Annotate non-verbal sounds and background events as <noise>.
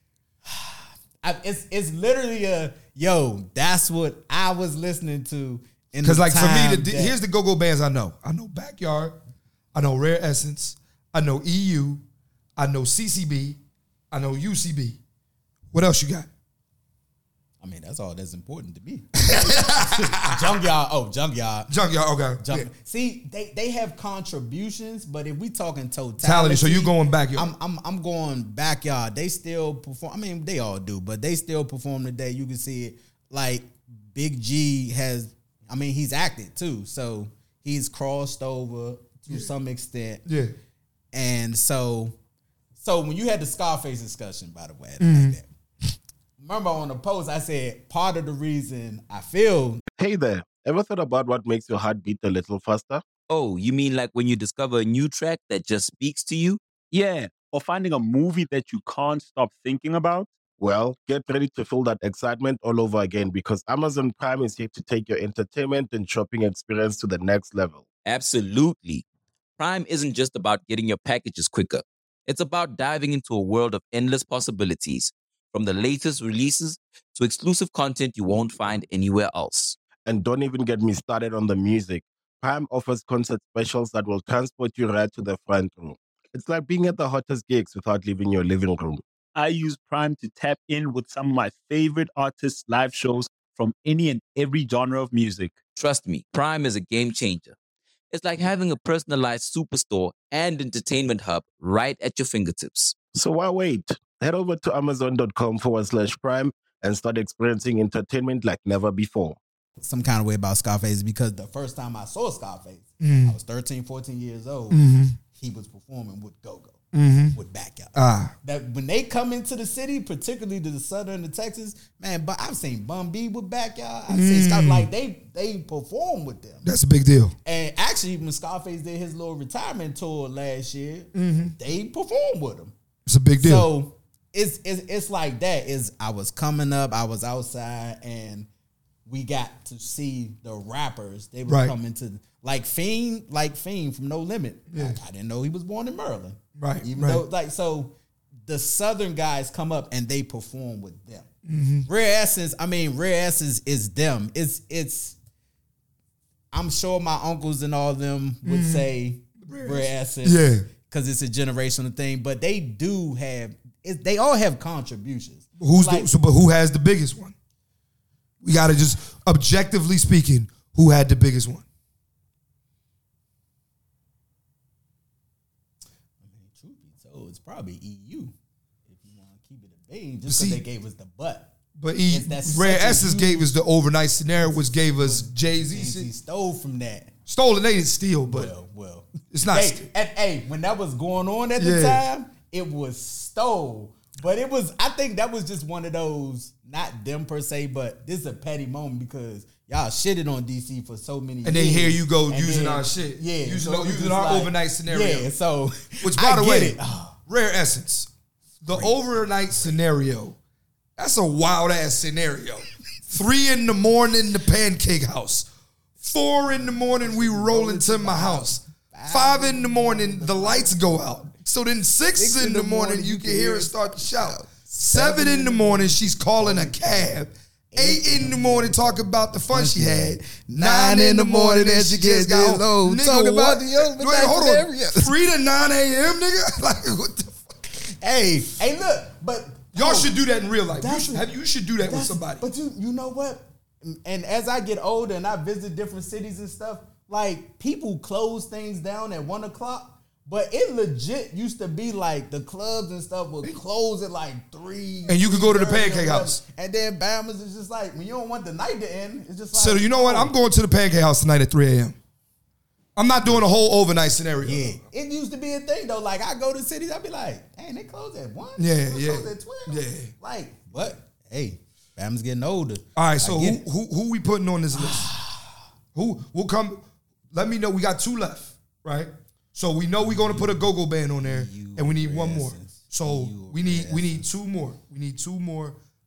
I, it's it's literally a yo. That's what I was listening to. in Because like for me, time the, that- here's the go-go bands I know. I know Backyard, I know Rare Essence, I know EU, I know CCB, I know UCB. What else you got? I mean, that's all that's important to me. <laughs> junkyard, oh junkyard, Junkyard. Okay. junk. Yeah. See, they they have contributions, but if we talking totality, Talent. So you going Backyard? I'm I'm I'm going backyard. They still perform. I mean, they all do, but they still perform today. You can see it. Like Big G has. I mean, he's acted too, so he's crossed over to some extent. yeah. And so, so when you had the Scarface discussion, by the way, like that, remember on the post I said part of the reason I feel Hey there, ever thought about what makes your heart beat a little faster? Oh, you mean like when you discover a new track that just speaks to you? Yeah. Or finding a movie that you can't stop thinking about. Well, get ready to feel that excitement all over again because Amazon Prime is here to take your entertainment and shopping experience to the next level. Absolutely. Prime isn't just about getting your packages quicker. It's about diving into a world of endless possibilities, from the latest releases to exclusive content you won't find anywhere else. And don't even get me started on the music. Prime offers concert specials that will transport you right to the front row. It's like being at the hottest gigs without leaving your living room. I use Prime to tap in with some of my favorite artists' live shows from any and every genre of music. Trust me, Prime is a game changer. It's like having a personalized superstore and entertainment hub right at your fingertips. So why wait? Head over to amazon.com forward slash prime and start experiencing entertainment like never before. some kind of way about Scarface because the first time I saw Scarface, Mm-hmm. I was 13, 14 years old. He was performing with Go Go, with Backyard. Mm-hmm. Ah. that when they come into the city, particularly to the southern of Texas, man, but I've seen Bum B with Backyard. I've seen stuff like they they perform with them. Mm. That's a big deal. And actually, when Scarface did his little retirement tour last year, Mm-hmm. they performed with him. It's a big deal. So it's, it's it's like that. Is I was coming up, I was outside, and we got to see the rappers. They were Right. coming to like Fiend, like Fiend from No Limit. I, I didn't know he was born in Maryland. Right, Even right. though like so the Southern guys come up and they perform with them. Mm-hmm. Rare Essence, I mean, Rare Essence is them. It's it's I'm sure my uncles and all them would say rare essence. Mm-hmm. Yeah. Cause it's a generational thing. But they do have it, they all have contributions. Who's like, the, so, but who has the biggest one? We gotta just objectively speaking, who had the biggest one? truth be told, it's probably EU. If you want to keep it a bean, just See- because they gave us the butt. But E, Yes, that's Rare such a Essence huge- gave us the overnight scenario, which gave us Jay He Z stole from that. stole it. They didn't steal, but Well, well. It's not Hey, st- and, hey, when that was going on at the Yeah. time, it was stole. But it was, I think that was just one of those, not them per se, but this is a petty moment because y'all shitted on DC for so many And then years. here you go And using our shit. Yeah. Using so our- it was using just our overnight scenario. Yeah, so. Which, I by the get way, it. Oh, rare essence. The overnight scenario. That's a wild ass scenario. Three in the morning, the pancake house. Four in the morning, we roll into my house. Five in the morning, the lights go out. So then six, Six in the morning, you can hear her start to shout. Seven in the morning, she's calling a cab. Eight in the morning, talk about the fun she had. Nine in the morning, then she gets got low. Nigga, Talk about what? the other Wait, things hold there, on. yeah. Three to nine a.m. Nigga, <laughs> like what the fuck? Hey, hey, look, but Y'all oh, should do that in real life. You That's- should, have, you should do that with that's- somebody. But you, you know what? And as I get older and I visit different cities and stuff, like people close things down at one o'clock. But it legit used to be like the clubs and stuff would close at like three, And you could go to the 3:30 or pancake whatever. house. And then Bama's is just like when you don't want the night to end, it's just like So you know what? I'm going to the pancake house tonight at 3 a.m. I'm not doing a whole overnight scenario. Yeah, it used to be a thing though. Like I go to cities, I'd be like, "Dang, they close at one. Yeah, They yeah. Close at twelve. Yeah. Like, but hey, Bam's getting older. All right. So I who, get it. who who we putting on this list? <sighs> who will come? Let me know. We got two left, right? So we know we're going to put a go-go band on there, and we need one more. So we need we need two more. We need two more.